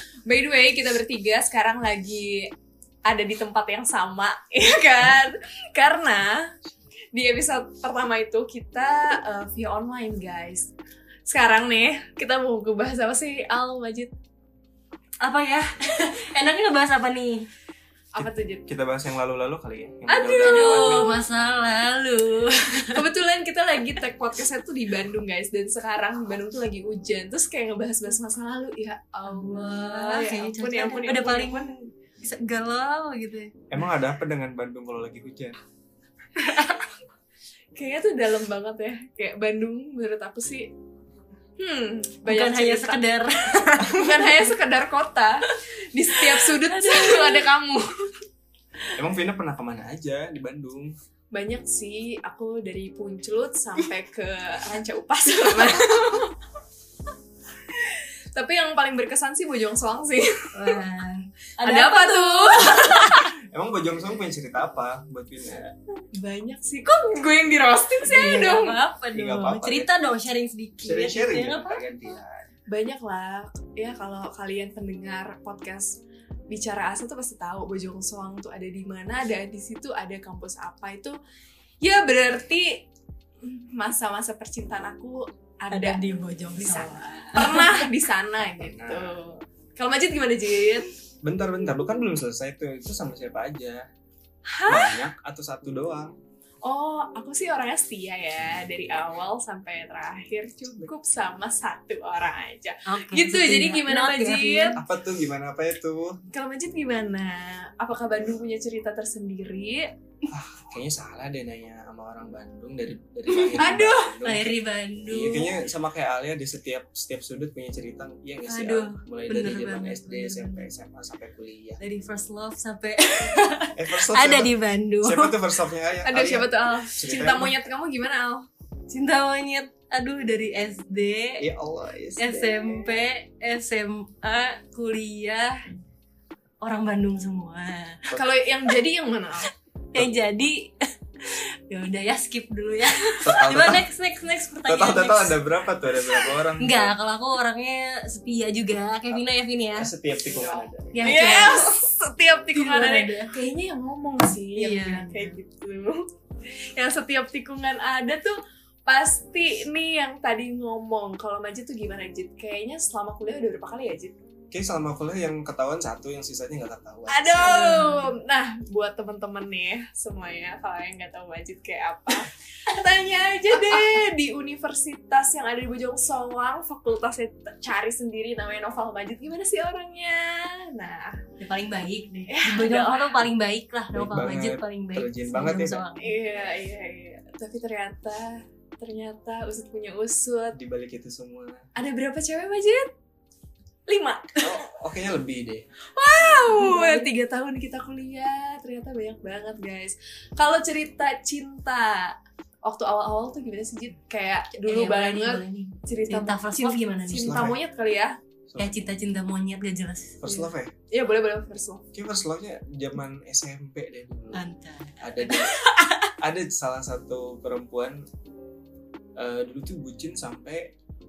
By the way, kita bertiga sekarang lagi ada di tempat yang sama, ya kan? Karena di episode pertama itu kita eh, via online, guys. Sekarang nih, kita mau ngebahas apa sih, Al Majid? apa ya? Enaknya ngebahas apa nih? Apa tuh, Jid? kita bahas yang lalu-lalu kali ya. Yang Aduh. udah-udah lewat nih. masa lalu. Kebetulan kita lagi tag podcastnya tuh di Bandung guys Dan sekarang Bandung tuh lagi hujan Terus kayak ngebahas-bahas masa lalu Ya Allah Wah, Ya kayaknya ampun, cocok. ya ampun, ya udah ampun, paling ya ampun. bisa galau gitu ya. Emang ada apa dengan Bandung kalau lagi hujan? Kayaknya tuh dalam banget ya Kayak Bandung menurut aku sih Hmm, banyak Bukan hanya cerita. sekedar bukan hanya sekedar kota di setiap sudut selalu ada kamu Emang Vina pernah kemana aja di Bandung? banyak sih aku dari Punclut sampai ke Ranca Upas tapi yang paling berkesan sih Bojong Soang sih Wah. ada, apa, tuh Emang Bojong Soang punya cerita apa buat Vina? banyak sih kok gue yang di roasting sih ayo Iya, dong nggak apa-apa Iya, dong. nggak apa-apa Cerita dong, sharing sedikit. Ya, Sharing-sharing nggak apa-apa. banyak lah ya kalau kalian pendengar podcast bicara asa tuh pasti tahu Bojong Soang tuh ada di mana ada di situ ada kampus apa itu ya berarti masa-masa percintaan aku ada, Ada di Bojong Di Soang. pernah di sana gitu kalau Majid gimana Jid? Bentar-bentar, lu kan belum selesai tuh. Itu sama siapa aja? Banyak atau satu doang? Oh, aku sih orangnya setia ya dari awal sampai terakhir cukup sama satu orang aja. Oke, Gitu, setia. jadi gimana, Not ya, Majid? Apa tuh? Gimana apa itu? Kalau Majid gimana? Apakah Bandung punya cerita tersendiri? Kayaknya salah deh nanya sama orang Bandung dari dari lahir. di Aduh, Bandung. Lahir di Iya, Bandung. kayaknya sama kayak Alia di setiap setiap sudut punya cerita. Iya nggak sih? Aduh, Al? mulai bener dari zaman banget, SD, bener SMP, banget. SMA sampai kuliah. Dari first love sampai Eh, first love ada siapa? di Bandung. Siapa tuh Ya, first love-nya Alia? Aduh, Alia. siapa tuh Al? Ceritain Cinta dong. monyet kamu gimana Al? Cinta monyet. Aduh, dari SD, Ya Allah. SD. SMP, SMA, kuliah orang Bandung semua. Kalau yang jadi yang mana Al? yang jadi ya udah ya skip dulu ya Total, coba total, next next next pertanyaan total, total next. ada berapa tuh? Ada berapa orang? enggak kalau aku orangnya setia juga kayak Vina ya Vina ya Setiap tikungan ada. Ya. yang Yes, setiap tikungan tikungan ada. ada. Kayaknya yang ngomong sih yang Iya. bilang kayak gitu. yang setiap tikungan ada tuh pasti nih yang tadi ngomong. Kalau Majid tuh gimana Jid? Kayaknya selama kuliah udah berapa kali ya Jid? Oke, selama kuliah yang ketahuan satu, yang sisanya nggak ketahuan. Aduh, nah buat temen-temen nih semuanya kalau yang nggak tahu Majid kayak apa, tanya aja deh di universitas yang ada di Bojong Soang, fakultasnya t- cari sendiri namanya Novel Majid gimana sih orangnya. Nah, Ya, paling baik deh Ya, Bojong tuh paling baik lah Baik Novel Majid banget. paling baik Terjun banget ya, Soang. iya iya iya. Tapi ternyata ternyata usut punya usut. Di balik itu semua. Ada berapa cewek Majid? Lima. Oh, oke nya lebih deh. Iya. Wow, tiga tahun kita kuliah ternyata banyak banget guys. Kalau cerita cinta waktu awal-awal tuh gimana sih Jit? Kayak dulu Eh, boleh nih, banget boleh nih. cerita, cinta first love gimana nih cinta Love ya? monyet kali ya? ya cinta-cinta monyet gak jelas First love ya? Iya boleh boleh first love. Oke, first love-nya zaman SMP deh dulu. Mantap. Ada di- ada salah satu perempuan eh, dulu tuh bucin sampai